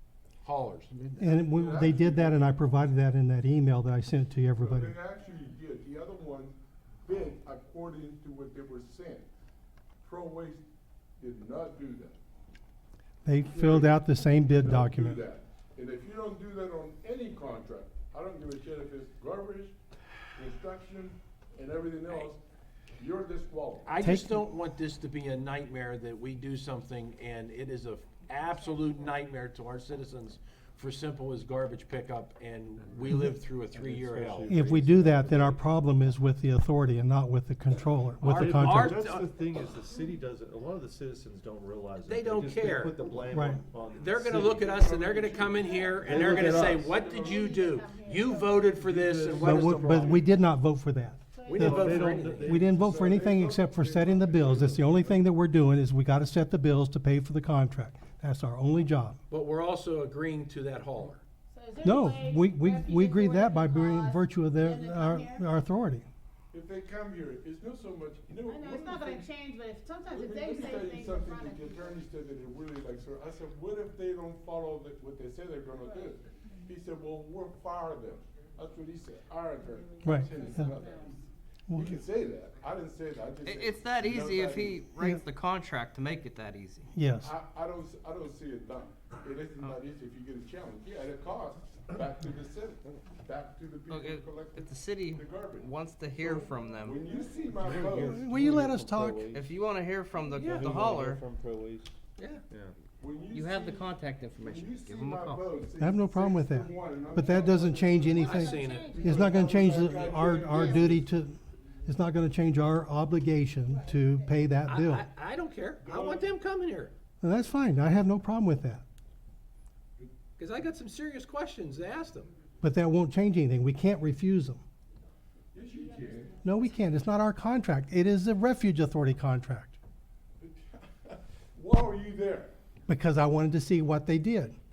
haulers. And we, they did that and I provided that in that email that I sent to So everybody. They actually did, the other one bid according to what they were sent. Pro Waste did not do that. They filled out the same bid Don't do document. that. And if you don't do that on any contract, I don't give a shit if it's garbage, construction, and everything else, you're disqualified. I just Take- don't want this to be a nightmare that we do something and it is a absolute nightmare to our citizens for simple as garbage pickup and we live through a three-year hell. If we do that, then our problem is with the authority and not with the controller, with Our- the our- contractor. That's the thing is the city doesn't, a lot of the citizens don't realize that. They don't just- care. They put the blame Right. on, on the They're gonna city. look at us and they're gonna come in here and They they're look gonna at say, us. what did you do? You voted for this and what But is the we, problem? but we did not vote for that. We the- didn't vote They for don't- anything. they- We didn't vote for anything except for setting the bills. That's the only thing that we're doing is we gotta set the bills to pay for the contract. That's our only job. But we're also agreeing to that hauler. So is there a No, way we, we, Refuge we agreed Authority that by can being call us virtue of and then their, come our, here? our authority. If they come here, it's not so much, you know. I know, one it's of not the gonna things- change, but if, Let sometimes me if let they me say tell you things in something front of that the you. attorney said that it really likes her. I said, what if they don't follow the- what they say they're gonna do? He said, well, we'll fire them. That's what he said, our attorney. Right, He said it's yeah. not that easy. He can say that. I didn't say that. I just I- said. It's that it's not easy if he easy. writes the contract to make it that easy. Yes. I, I don't, s- I don't see it done. It isn't Oh. not easy if you get a challenge. Yeah, and it costs back to the city, back to the people Look, if, collecting if the city the garbage. wants to hear So, from When them, you see my post, Will you let us talk? if you wanna hear from the, We the wanna hauler, hear From Pro Waste. yeah, yeah. when you see. you have the contact When information. you see Give them my a call. vote, I have no six- problem with six to that, one, and I'm but that telling doesn't you, change I've anything. seen it. It's not gonna change the, our, our duty to, it's not gonna change our obligation to pay that I, bill. I, I don't care. I want them coming here, And that's fine, I have no problem with that. because I got some serious questions to ask them. But that won't change anything, we can't refuse them. Yes, you can. No, we can't, it's not our contract, it is the refuge authority contract, Why were you there? because I wanted to see what they did.